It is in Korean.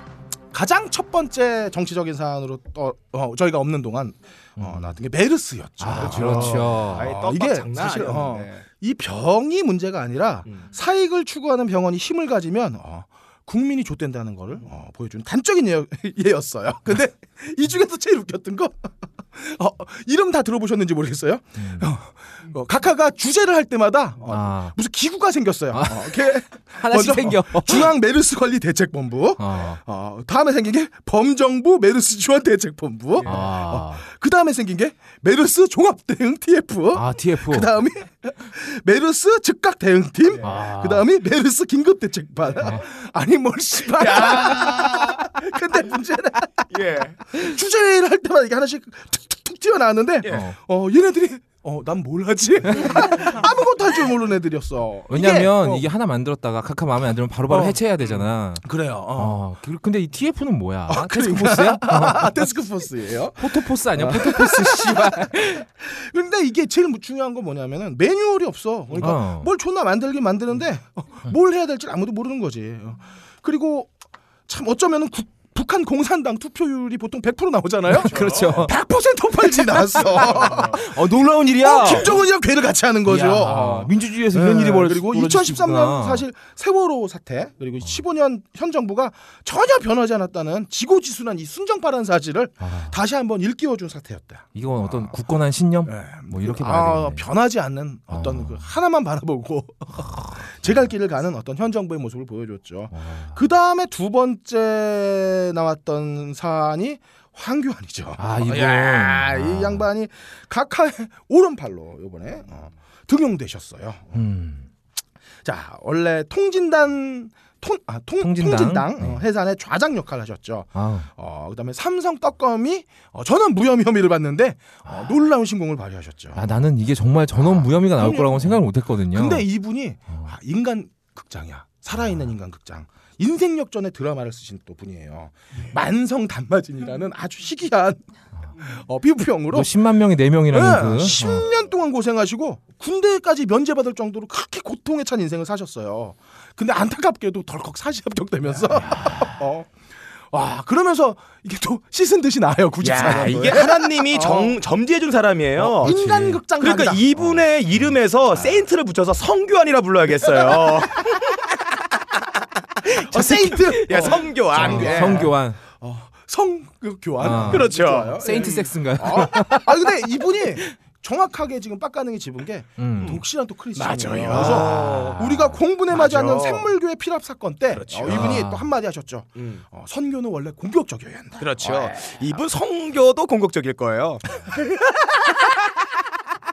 가장 첫 번째 정치적인 사안으로 또 어, 저희가 없는 동안 어, 나왔던 게 메르스였죠. 음. 아, 그렇죠. 아이, 어, 떡밥 이게 장난 예. 사실, 어, 아니었는데. 이 병이 문제가 아니라 음. 사익을 추구하는 병원이 힘을 가지면 어, 국민이 좆된다는 거를 어, 보여주는 단적인 예, 예였어요. 근데 이 중에서 제일 웃겼던 거 어, 이름 다 들어보셨는지 모르겠어요. 어, 어, 각하가 주제를 할 때마다 어, 음. 아. 무슨 기구가 생겼어요. 어, 이렇게 하나씩 먼저 생겨. 중앙 메르스 관리 대책본부. 어. 어, 다음에 생긴 게 범정부 메르스 지원 대책본부. 아. 그 다음에 생긴 게 메르스 종합 대응 TF. 아, TF. 그 다음에 메르스 즉각 대응팀. 아. 네. 그 다음에 메르스 긴급 대책반. 아니 뭘 씨발. 근데 문제는 예. 주제를 할 때마다 이게 하나씩 툭툭툭 튀어나왔는데 어. 어 얘네들이 어 난 뭘 하지 아무것도 할 줄 모르는 애들이었어. 왜냐면 이게, 이게, 어, 하나 만들었다가 카카 마음에 안 들면 바로바로 어. 해체해야 되잖아. 그래요. 어. 어. 그- 근데 이 TF는 뭐야? 아, 테스크포스야? 아, 데스크포스예요. 포토포스 아니야? 포토포스 씨발. 근데 이게 제일 중요한 건 뭐냐면은 매뉴얼이 없어. 그러니까 어. 뭘 존나 만들긴 만드는데 어, 뭘 해야 될지 아무도 모르는 거지. 어. 그리고 참 어쩌면은 국- 북한 공산당 투표율이 보통 100% 나오잖아요. 그렇죠. 100% 폭발지 나왔어. 어, 놀라운 일이야. 어, 김정은이랑 괴를 같이 하는 거죠. 이야, 어. 민주주의에서 이런 네, 일이 벌어지 그리고 2013년 사실 세월호 사태 그리고 15년 현 정부가 전혀 변하지 않았다는 지고지순한 이 순정파란 사실을 아. 다시 한번 일깨워준 사태였다. 이건 어떤 굳건한 신념? 뭐 이렇게 봐야 아, 되겠네. 변하지 않는 어떤 어. 그 하나만 바라보고 제 갈 길을 가는 어떤 현 정부의 모습을 보여줬죠. 어. 그 다음에 두 번째 나왔던 사안이 황교안이죠. 아, 이분. 야, 이 아. 양반이 각하의 오른팔로 이번에 어, 등용되셨어요. 음. 자, 원래 통진단 통, 아, 통, 통진당. 통진당, 네. 어, 해산의 좌장 역할을 하셨죠. 아, 어, 그다음에 삼성 떡검이 어, 전원 무혐의 혐의를 받는데 어, 놀라운 신공을 발휘하셨죠. 아, 나는 이게 정말 전원 무혐의가 나올 그럼요. 거라고 생각을 못 했거든요. 근데 이분이 어. 아, 인간 극장이야. 살아있는 인간 극장. 인생 역전의 드라마를 쓰신 또 분이에요. 만성 단마진이라는 아주 희귀한 또 어, 피부병으로 10만 명에 4명이라는 그. 네, 어. 10년 동안 고생하시고 군대까지 면제받을 정도로 그렇게 고통에 찬 인생을 사셨어요. 근데 안타깝게도 덜컥 사시 합격되면서 어. 와 그러면서 이게 또 씻은 듯이 나요 94년도에. 야, 이게 하나님이 정, 점지해준 사람이에요. 인간 극장 그러니까 간다. 어. 이분의 이름에서 세인트를 붙여서 성교안이라 불러야겠어요. 어, 세인트 야, 성교안. 예. 성교환. 성 그, 교환 아. 그렇죠. 좋아요. 세인트 예. 섹스인가요? 어? 아 근데 이분이 정확하게 지금 빡가능이 집은 게 음. 독실한 또 크리스천이에요. 맞아요. 그래서 우리가 공분에 맞아. 맞지 않는 생물교회 필압 사건 때 그렇죠. 어, 이분이 아. 또 한마디 하셨죠. 음. 어, 선교는 원래 공격적이어야 한다. 그렇죠. 이분 성교도 공격적일 거예요.